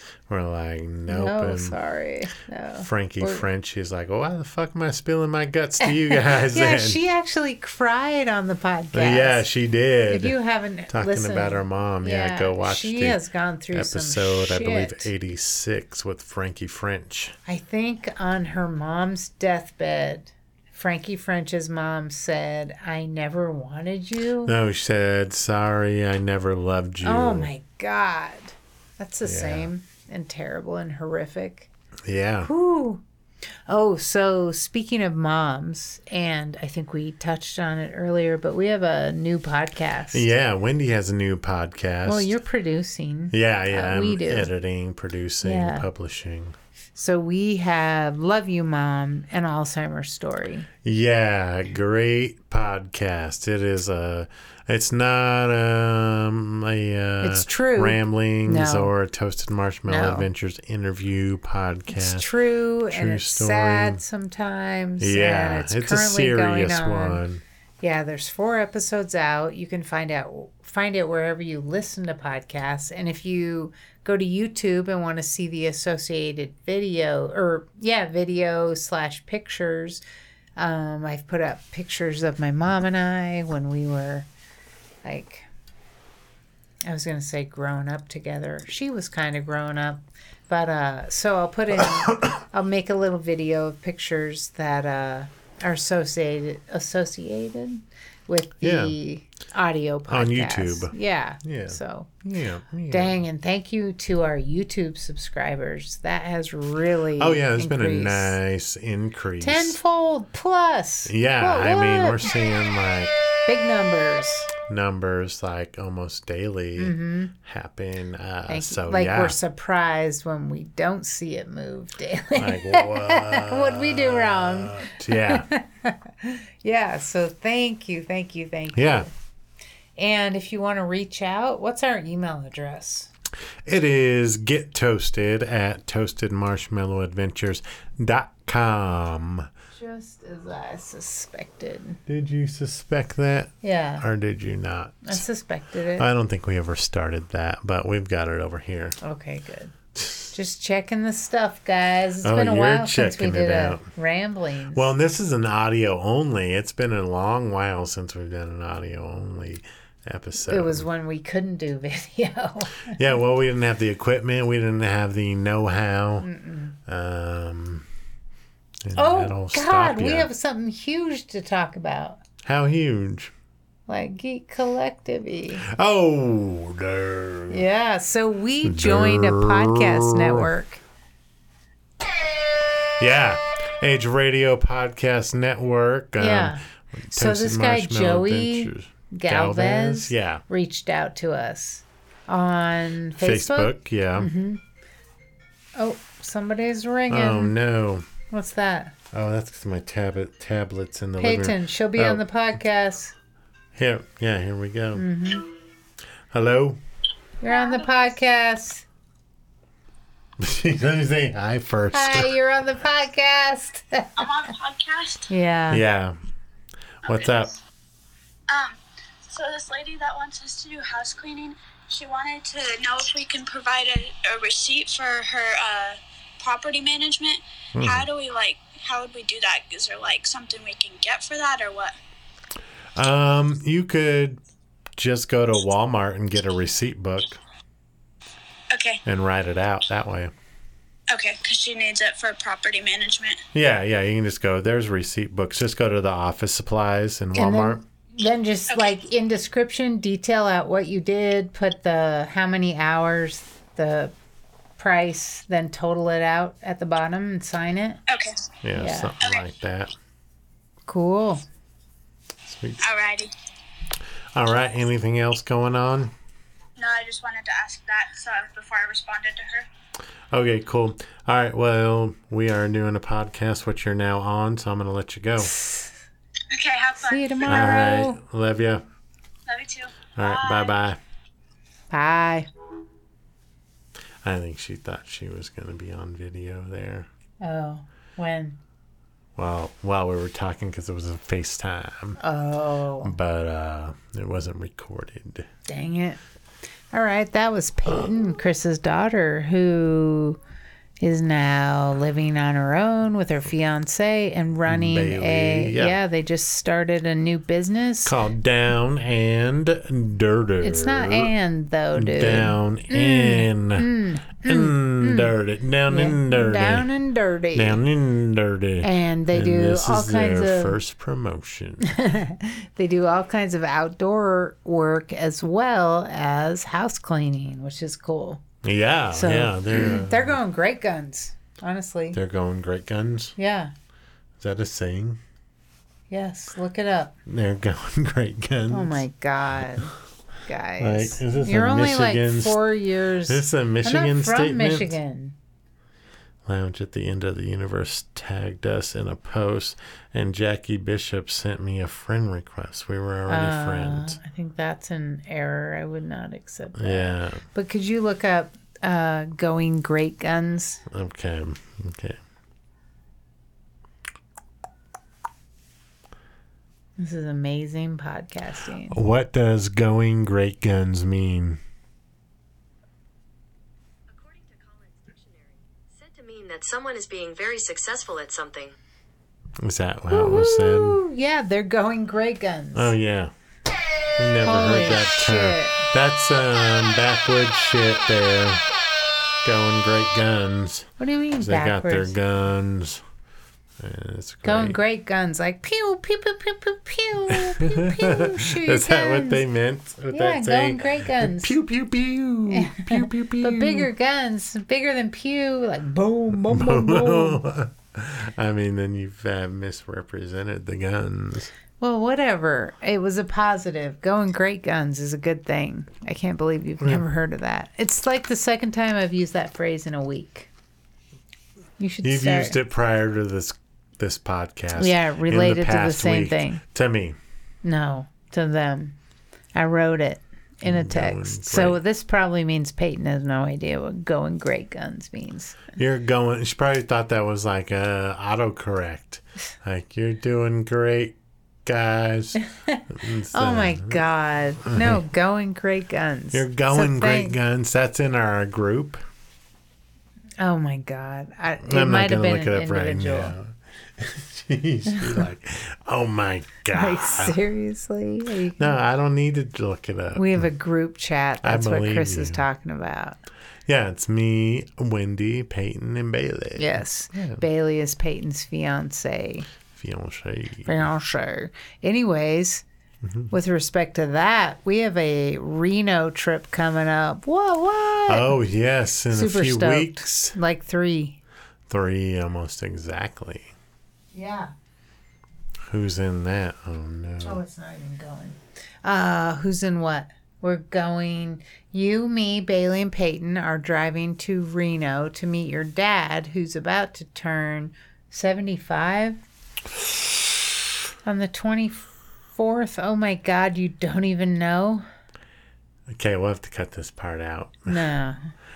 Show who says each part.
Speaker 1: we're like nope.
Speaker 2: No,
Speaker 1: and
Speaker 2: sorry, no.
Speaker 1: Frankie French is like, why the fuck am I spilling my guts to you guys?
Speaker 2: Yeah,
Speaker 1: then?
Speaker 2: she actually cried on the podcast.
Speaker 1: yeah, she did.
Speaker 2: if you haven't
Speaker 1: Talking
Speaker 2: listened,
Speaker 1: about her mom, yeah, go watch
Speaker 2: She
Speaker 1: the
Speaker 2: has gone through
Speaker 1: episode,
Speaker 2: some
Speaker 1: I
Speaker 2: shit.
Speaker 1: believe, 86 with Frankie French.
Speaker 2: I think on her mom's deathbed, Frankie French's mom said, I never wanted you.
Speaker 1: No, she said, Sorry, I never loved you.
Speaker 2: Oh my God. That's the same and terrible and horrific.
Speaker 1: Yeah.
Speaker 2: Ooh. Oh, so speaking of moms, and I think we touched on it earlier, but we have a new podcast.
Speaker 1: Yeah, Wendy has a new podcast.
Speaker 2: Well, you're producing.
Speaker 1: yeah, yeah.
Speaker 2: uh,
Speaker 1: I'm
Speaker 2: we do.
Speaker 1: Editing, producing,
Speaker 2: Yeah.
Speaker 1: publishing.
Speaker 2: So we have Love You Mom and Alzheimer's Story.
Speaker 1: Yeah, great podcast. It is a. It's not um a. Uh,
Speaker 2: It's true.
Speaker 1: Ramblings
Speaker 2: No.
Speaker 1: or Toasted Marshmallow
Speaker 2: No.
Speaker 1: Adventures interview podcast.
Speaker 2: It's true, and
Speaker 1: True
Speaker 2: it's
Speaker 1: story.
Speaker 2: sad sometimes.
Speaker 1: Yeah,
Speaker 2: and
Speaker 1: it's,
Speaker 2: it's,
Speaker 1: a
Speaker 2: currently
Speaker 1: serious
Speaker 2: going on.
Speaker 1: one.
Speaker 2: Yeah, there's four episodes out. You can find out find it wherever you listen to podcasts, and if you go to YouTube and want to see the associated video or yeah, video slash pictures. Um, I've put up pictures of my mom and I when we were like I was gonna say grown up together. She was kind of grown up, but uh, so I'll put in. I'll make a little video of pictures that uh, are associated associated with the audio podcast.
Speaker 1: On YouTube.
Speaker 2: Yeah.
Speaker 1: Yeah.
Speaker 2: So
Speaker 1: Yeah. yeah.
Speaker 2: dang, and thank you to our YouTube subscribers. That has really
Speaker 1: Oh yeah, there's been a
Speaker 2: increased.
Speaker 1: nice increase.
Speaker 2: tenfold plus.
Speaker 1: Yeah,
Speaker 2: What,
Speaker 1: I mean
Speaker 2: what?
Speaker 1: we're seeing like
Speaker 2: big numbers.
Speaker 1: numbers like almost daily happen. Uh,
Speaker 2: Mm-hmm. Like,
Speaker 1: so
Speaker 2: like
Speaker 1: yeah,
Speaker 2: we're surprised when we don't see it move daily.
Speaker 1: like what?
Speaker 2: What'd we do wrong?
Speaker 1: yeah,
Speaker 2: Yeah. So thank you, thank you, thank you.
Speaker 1: yeah.
Speaker 2: And if you want to reach out, what's our email address?
Speaker 1: It is get toasted at toastedmarshmallowadventures.com.
Speaker 2: Just as I suspected.
Speaker 1: Did you suspect that
Speaker 2: Yeah.
Speaker 1: or did you not?
Speaker 2: I suspected it.
Speaker 1: I don't think we ever started that, but we've got it over here.
Speaker 2: okay, good. Just checking the stuff, guys. It's
Speaker 1: Oh,
Speaker 2: been a
Speaker 1: you're
Speaker 2: while since we
Speaker 1: checking
Speaker 2: did
Speaker 1: it
Speaker 2: a
Speaker 1: out.
Speaker 2: ramblings.
Speaker 1: Well, and this is an audio only. It's been a long while since we've done an audio only episode.
Speaker 2: it was when we couldn't do video.
Speaker 1: yeah. Well, we didn't have the equipment. We didn't have the know-how. Um, and
Speaker 2: oh
Speaker 1: that'll stop
Speaker 2: God, we
Speaker 1: ya.
Speaker 2: have something huge to talk about,
Speaker 1: how huge?
Speaker 2: like Geek Collective.
Speaker 1: Oh, there.
Speaker 2: Yeah, so we joined a podcast network.
Speaker 1: Yeah. Age Radio Podcast Network. um,
Speaker 2: Yeah. So
Speaker 1: Toasted
Speaker 2: this guy
Speaker 1: Marshmallow
Speaker 2: Joey
Speaker 1: Adventures.
Speaker 2: Galvez,
Speaker 1: Yeah.
Speaker 2: reached out to us on Facebook. Mm-hmm.
Speaker 1: Facebook. Yeah.
Speaker 2: Oh, somebody's ringing.
Speaker 1: Oh, no.
Speaker 2: What's that?
Speaker 1: Oh, that's 'cause my tablet tablets in the living
Speaker 2: Peyton,
Speaker 1: room.
Speaker 2: she'll be
Speaker 1: Oh.
Speaker 2: on the podcast.
Speaker 1: Here, yeah, here we go.
Speaker 2: Mm-hmm.
Speaker 1: Hello.
Speaker 2: You're on the podcast.
Speaker 1: Let me say hi first.
Speaker 2: Hi, you're on the podcast.
Speaker 3: I'm on the podcast.
Speaker 2: yeah.
Speaker 1: Yeah. What's up?
Speaker 3: Um, so this lady that wants us to do house cleaning, she wanted to know if we can provide a, a receipt for her uh, property management. How do we like? How would we do that? Is there like something we can get for that or what?
Speaker 1: Um, you could just go to Walmart and get a receipt book
Speaker 3: Okay,
Speaker 1: and write it out that way.
Speaker 3: okay, because she needs it for property management.
Speaker 1: Yeah, yeah, you can just go. There's receipt books. Just go to the office supplies in
Speaker 2: And
Speaker 1: Walmart.
Speaker 2: then, then just like in description, detail out what you did, put the how many hours, the price, then total it out at the bottom and sign it.
Speaker 3: Okay,
Speaker 1: yeah,
Speaker 2: yeah.
Speaker 1: something like that.
Speaker 2: Cool.
Speaker 1: Sweet.
Speaker 3: alrighty.
Speaker 1: All right. Anything else going on?
Speaker 3: No, I just wanted to ask that so before I responded to her.
Speaker 1: Okay, cool. All right. Well, we are doing a podcast, which you're now on, so I'm going to let you go.
Speaker 3: Okay, have fun.
Speaker 2: See you
Speaker 1: All
Speaker 2: tomorrow.
Speaker 1: right. Love you. All
Speaker 3: Love you too.
Speaker 1: right. Bye bye.
Speaker 2: Bye.
Speaker 1: I think she thought she was going to be on video there.
Speaker 2: Oh, when?
Speaker 1: Well, while we were talking, because it was a FaceTime,
Speaker 2: Oh,
Speaker 1: but uh, it wasn't recorded.
Speaker 2: dang it. All right, that was Peyton, Chris's daughter, who is now living on her own with her fiance and running a
Speaker 1: Bailey, yeah.
Speaker 2: yeah, they just started a new business.
Speaker 1: Called Down and Dirter.
Speaker 2: It's not and Mm. though, dude.
Speaker 1: Down in and dirty. Down in dirty.
Speaker 2: Mm. Down and dirty.
Speaker 1: Down in dirty.
Speaker 2: And they
Speaker 1: And
Speaker 2: do
Speaker 1: this
Speaker 2: all
Speaker 1: is
Speaker 2: kinds
Speaker 1: their
Speaker 2: of
Speaker 1: first promotion.
Speaker 2: they do all kinds of outdoor work as well as house cleaning, which is cool.
Speaker 1: yeah,
Speaker 2: So- mm.
Speaker 1: yeah, they're
Speaker 2: They're going great guns, honestly.
Speaker 1: they're going great guns.
Speaker 2: yeah.
Speaker 1: Is that a saying?
Speaker 2: Yes. Look it up.
Speaker 1: They're going great guns.
Speaker 2: Oh my god, guys!
Speaker 1: Like, is this
Speaker 2: You're
Speaker 1: a
Speaker 2: only
Speaker 1: Michigan
Speaker 2: like
Speaker 1: st-
Speaker 2: four years.
Speaker 1: Is this a Michigan
Speaker 2: I'm not from
Speaker 1: statement?
Speaker 2: Michigan.
Speaker 1: Lounge at the end of the universe tagged us in a post, and Jackie Bishop sent me a friend request. We were already
Speaker 2: Uh,
Speaker 1: friends.
Speaker 2: I think that's an error. I would not accept that.
Speaker 1: Yeah.
Speaker 2: But could you look up uh, "going great guns"?
Speaker 1: Okay. Okay.
Speaker 2: This is amazing podcasting.
Speaker 1: What does going great guns mean?
Speaker 4: According to Collins Dictionary, said to mean that someone is being very successful at something.
Speaker 1: Is that how it was said?
Speaker 2: Ooh, yeah, they're going great guns.
Speaker 1: Oh yeah. I never
Speaker 2: Holy
Speaker 1: heard that term.
Speaker 2: Oh, shit.
Speaker 1: That's um backwoods shit there. Going great guns.
Speaker 2: What do you mean
Speaker 1: They got
Speaker 2: backwards?
Speaker 1: their guns. And It's great.
Speaker 2: Going great guns, like pew pew pew pew pew pew pew. pew shoot your
Speaker 1: Is that what
Speaker 2: guns.
Speaker 1: they meant with
Speaker 2: Yeah,
Speaker 1: that
Speaker 2: going
Speaker 1: saying?
Speaker 2: great guns.
Speaker 1: Pew pew pew. pew pew pew.
Speaker 2: But bigger guns, bigger than pew, like boom, boom, boom, boom.
Speaker 1: I mean, then you've uh, misrepresented the guns.
Speaker 2: Well, whatever. It was a positive. Going great guns is a good thing. I can't believe you've never heard of that. It's like the second time I've used that phrase in a week. You should
Speaker 1: You've
Speaker 2: start.
Speaker 1: used it prior to this this podcast.
Speaker 2: Yeah,
Speaker 1: in
Speaker 2: related to the
Speaker 1: past
Speaker 2: same thing.
Speaker 1: To me,
Speaker 2: No, to them. I wrote it in a text. so
Speaker 1: great.
Speaker 2: this probably means Peyton has no idea what going great guns means.
Speaker 1: you're going. She probably thought that was like a autocorrect. Like you're doing great, guys. uh,
Speaker 2: Oh my God. No, going great guns.
Speaker 1: You're
Speaker 2: It's a
Speaker 1: going great,
Speaker 2: thing.
Speaker 1: guns. That's in our group.
Speaker 2: Oh my God. I, it
Speaker 1: I'm not
Speaker 2: might
Speaker 1: gonna
Speaker 2: have been
Speaker 1: look it
Speaker 2: an
Speaker 1: up right
Speaker 2: individual.
Speaker 1: now. She's like, oh my god.
Speaker 2: Like,
Speaker 1: Ah.
Speaker 2: seriously? Are you-
Speaker 1: No, I don't need to look it up.
Speaker 2: We have a group chat.
Speaker 1: I
Speaker 2: That's what
Speaker 1: believe
Speaker 2: Chris is
Speaker 1: you.
Speaker 2: talking about.
Speaker 1: yeah, it's me, Wendy, Peyton, and Bailey.
Speaker 2: Yes. Bailey is Peyton's fiance.
Speaker 1: Fiance.
Speaker 2: Fiance. Anyways,
Speaker 1: Mm-hmm.
Speaker 2: with respect to that, we have a Reno trip coming up. What? What?
Speaker 1: Oh yes, in a few weeks.
Speaker 2: Like three.
Speaker 1: Three almost exactly.
Speaker 2: Yeah.
Speaker 1: Who's in that? Oh no.
Speaker 2: Oh, it's not even going. Uh, who's in what? We're going. You, me, Bailey, and Peyton are driving to Reno to meet your dad, who's about to turn seventy-five on the twenty-fourth. Oh my God! You don't even know. Oh.
Speaker 1: Okay, we'll have to cut this part out.
Speaker 2: No,